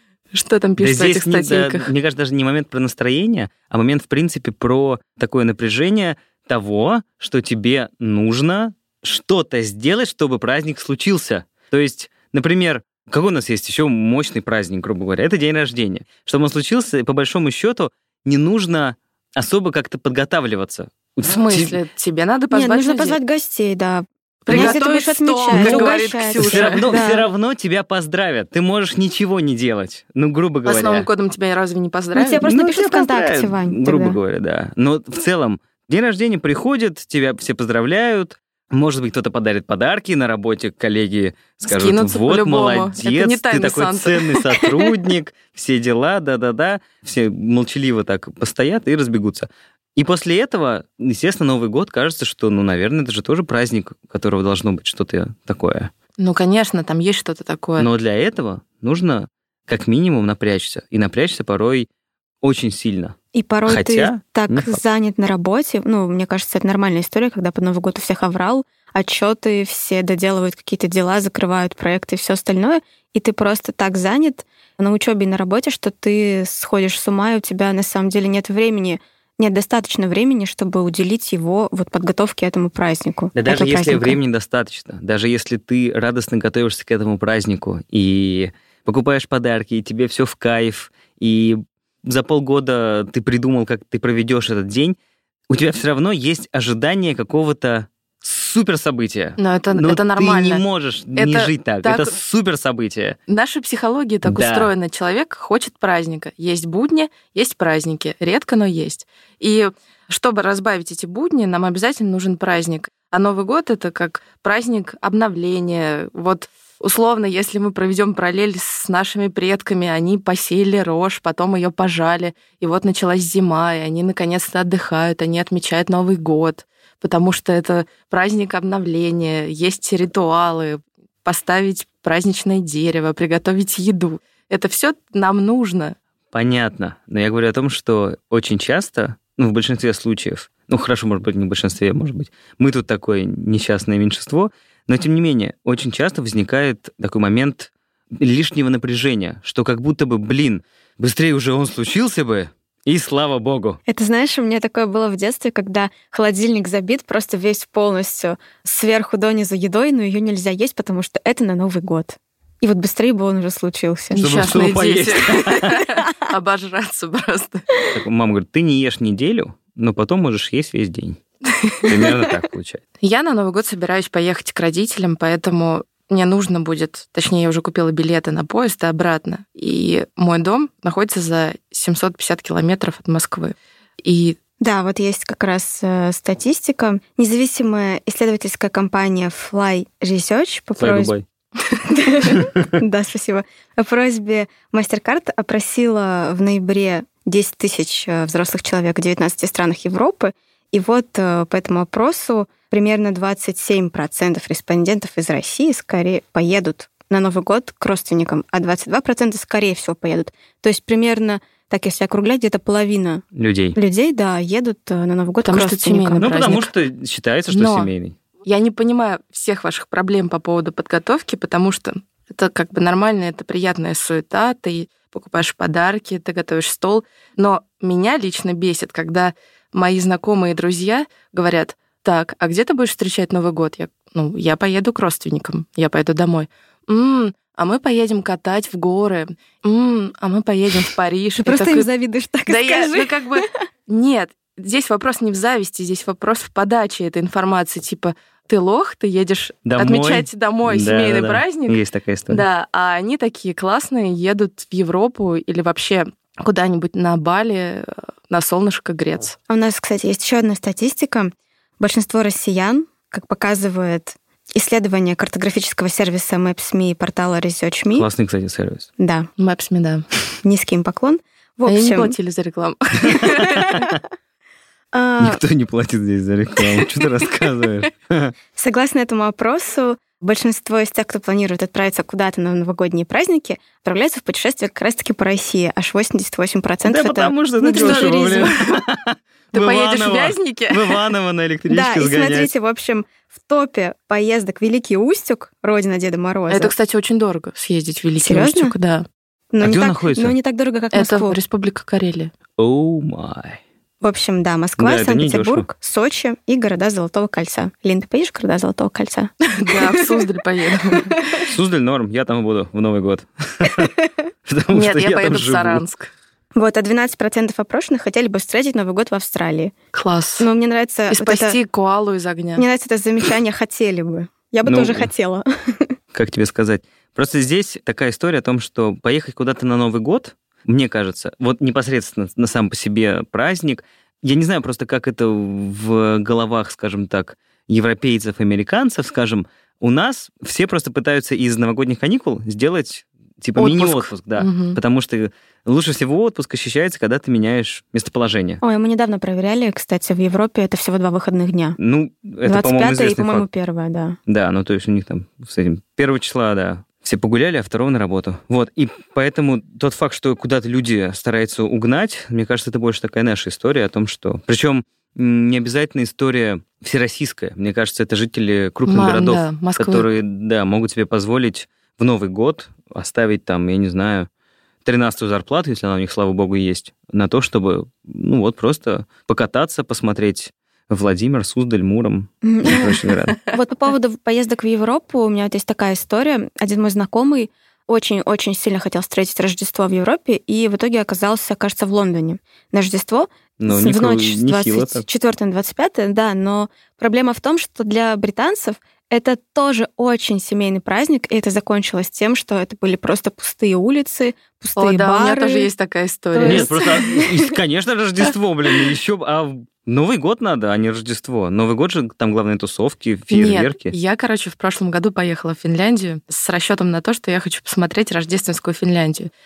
Что там Да пишут в этих здесь, не- да, статейках? мне кажется, даже не момент про настроение, а момент, в принципе, про такое напряжение того, что тебе нужно что-то сделать, чтобы праздник случился. То есть, например, какой у нас есть еще мощный праздник, грубо говоря, это день рождения. Чтобы он случился, по большому счету, не нужно особо как-то подготавливаться. В смысле, тебе надо позвать Нет, нужно людей. позвать гостей, да. Если ты Приготовить будешь стол, отмечать, как говорит Ксюша. угощать. Все Слушай, равно, да. все равно тебя поздравят. Ты можешь ничего не делать. Ну, грубо По говоря. основным кодом тебя разве не поздравят? Ну, тебе просто Ну, пишут тебя ВКонтакте, поздравляют, Вань, Грубо тогда. говоря, да. Но в целом, день рождения приходит, тебя все поздравляют, может быть, кто-то подарит подарки на работе, коллеги скажут, Скинутся вот, по-любому. молодец, Это не ты тайный такой Санта». ценный сотрудник, все дела, да-да-да. Все молчаливо так постоят и разбегутся. И после этого, естественно, Новый год кажется, что, ну, наверное, это же тоже праздник, у которого должно быть что-то такое. Ну, конечно, там есть что-то такое. Но для этого нужно как минимум напрячься. И напрячься порой очень сильно. И порой Хотя, ну, ты так не факт. занят на работе. Ну, мне кажется, это нормальная история, когда под Новый год у всех оврал, отчеты, все доделывают какие-то дела, закрывают проекты и все остальное. И ты просто так занят на учебе и на работе, что ты сходишь с ума, и у тебя на самом деле нет времени, нет достаточно времени, чтобы уделить его вот подготовке этому празднику. Да даже этого если праздника. времени достаточно, даже если ты радостно готовишься к этому празднику и покупаешь подарки, и тебе все в кайф, и за полгода ты придумал, как ты проведешь этот день, у тебя все равно есть ожидание какого-то супер события. Но это, Но это ну, Ты нормально. не можешь не Это жить так. так- Это супер событие. Наша психология так Да. устроена. Человек хочет праздника. Есть будни, есть праздники. Редко, но есть. И чтобы разбавить эти будни, нам обязательно нужен праздник. А Новый год это как праздник обновления. Вот условно, если мы проведем параллель с нашими предками, они посеяли рожь, потом ее пожали, и вот началась зима, и они наконец-то отдыхают, они отмечают Новый год, потому что это праздник обновления, есть ритуалы, поставить праздничное дерево, приготовить еду. Это все нам нужно. Понятно. Но я говорю о том, что очень часто, ну, в большинстве случаев, ну, хорошо, может быть, не в большинстве, может быть, мы тут такое несчастное меньшинство, но, тем не менее, очень часто возникает такой момент лишнего напряжения, что как будто бы, блин, быстрее уже он случился бы, и слава богу. Это, знаешь, у меня такое было в детстве, когда холодильник забит просто весь полностью сверху донизу едой, но ее нельзя есть, потому что это на Новый год. И вот быстрее бы он уже случился. Чтобы- Несчастные чтобы дети. Обожраться просто. Так мама говорит, ты не ешь неделю, но потом можешь есть весь день. Примерно так получается. Я на Новый год собираюсь поехать к родителям, поэтому мне нужно будет, точнее, я уже купила билеты на поезд и обратно. И мой дом находится за 750 километров от Москвы. И Да, вот есть как раз э, статистика. Независимая исследовательская компания Fly Research по Слава просьбе Дубай. Да, спасибо. По просьбе MasterCard опросила в ноябре 10 тысяч э, взрослых человек в 19 странах Европы. И вот э, по этому опросу примерно 27% респондентов из России скорее поедут на Новый год к родственникам, а 22% скорее всего поедут. То есть примерно, так если округлять, где-то половина Людей. людей, да, едут э, на Новый год Потому к что родственникам. семейный Ну, потому праздник. что считается, что Но- семейный. Я не понимаю всех ваших проблем по поводу подготовки, потому что это как бы нормально, это приятная суета, ты покупаешь подарки, ты готовишь стол. Но меня лично бесит, когда мои знакомые и друзья говорят, так, а где ты будешь встречать Новый год? Я, ну, я поеду к родственникам, я поеду домой. «М, а мы поедем катать в горы. М, а мы поедем в Париж. Ты И просто такой, им завидуешь, так и да я, скажи. ну как бы, нет, здесь вопрос не в зависти, здесь вопрос в подаче этой информации, типа, ты лох, ты едешь Домой. отмечать домой Да, семейный да, да. праздник, Есть такая история. да, а они такие классные, едут в Европу или вообще куда-нибудь на Бали, э, на солнышко греться. А У нас, кстати, есть еще одна статистика. Большинство россиян, как показывает исследование картографического сервиса Maps.me и портала Research.me, Классный, кстати, сервис. да, Мэпсми, да. низкий им поклон. В А Они не общем, платили за рекламу. а, Никто не платит здесь за рекламу. Что ты рассказываешь? согласно этому опросу, большинство из тех, кто планирует отправиться куда-то на новогодние праздники, отправляются в путешествие как раз-таки по России. Аж 88% Да это... потому что Ну, это ты что, дешево, блин. Ты В поедешь в Иваново. Вязники? В Иваново на Да, электричке и сгонять. смотрите, в общем, в топе поездок Великий Устюг, родина Деда Мороза. Это, кстати, очень дорого съездить в Великий Серьезно? Устюг, да. но, А не где он так, находится? но не так дорого, как Это Москву. Республика Карелия. Оу май. В общем, да, Москва, Да, это Санкт-Петербург, Сочи и города Золотого кольца. Лин, ты поедешь в города Золотого кольца? Да, в Суздаль поеду. Суздаль норм, я там и буду в Новый год. Потому Нет, что я там поеду в живу. Саранск. Вот, а 12% опрошенных хотели бы встретить Новый год в Австралии. Класс. Но мне нравится... И Э, вот это- спасти коалу из огня. Мне нравится это замечание «хотели бы». Я бы Ну, тоже хотела. Как тебе сказать? Просто здесь такая история о том, что поехать куда-то на Новый год, мне кажется, вот непосредственно на сам по себе праздник, я не знаю просто, как это в головах, скажем так, европейцев, американцев, скажем, у нас все просто пытаются из новогодних каникул сделать типа Отпуск. мини-отпуск, да. Мгм. Потому что лучше всего отпуск ощущается, когда ты меняешь местоположение. Ой, а мы недавно проверяли, кстати, в Европе это всего два выходных дня. Ну, это, по-моему, 25 и, известный по-моему, факт. первое, да. Да, ну то есть у них там с этим 1 числа, да, все погуляли, а второго на работу. Вот, и поэтому тот факт, что куда-то люди стараются угнать, мне кажется, это больше такая наша история о том, что... Причем не обязательно история всероссийская. Мне кажется, это жители крупных Мам, городов, да, Москвы. которые, да, могут себе позволить в Новый год оставить там, я не знаю, 13-ю зарплату, если она у них, слава богу, есть, на то, чтобы, ну вот, просто покататься, посмотреть Владимир, Суздаль, Муром и прочие города. Ну, Вот по поводу поездок в Европу, у меня вот есть такая история. Один мой знакомый очень-очень сильно хотел встретить Рождество в Европе, и в итоге оказался, кажется, в Лондоне на Рождество, Ну, с- не в кру- ночь с нехило так. 24 на 25, да, но проблема в том, что для британцев это тоже очень семейный праздник, и это закончилось тем, что это были просто пустые улицы, пустые О, да, у меня бары. тоже есть такая история. То Нет, есть- просто, и, конечно, Рождество, блин, еще... б- А Новый год надо, а не Рождество. Новый год же там главные тусовки, фейерверки. Нет, я, короче, в прошлом году поехала в Финляндию с расчетом на то, что я хочу посмотреть рождественскую Финляндию.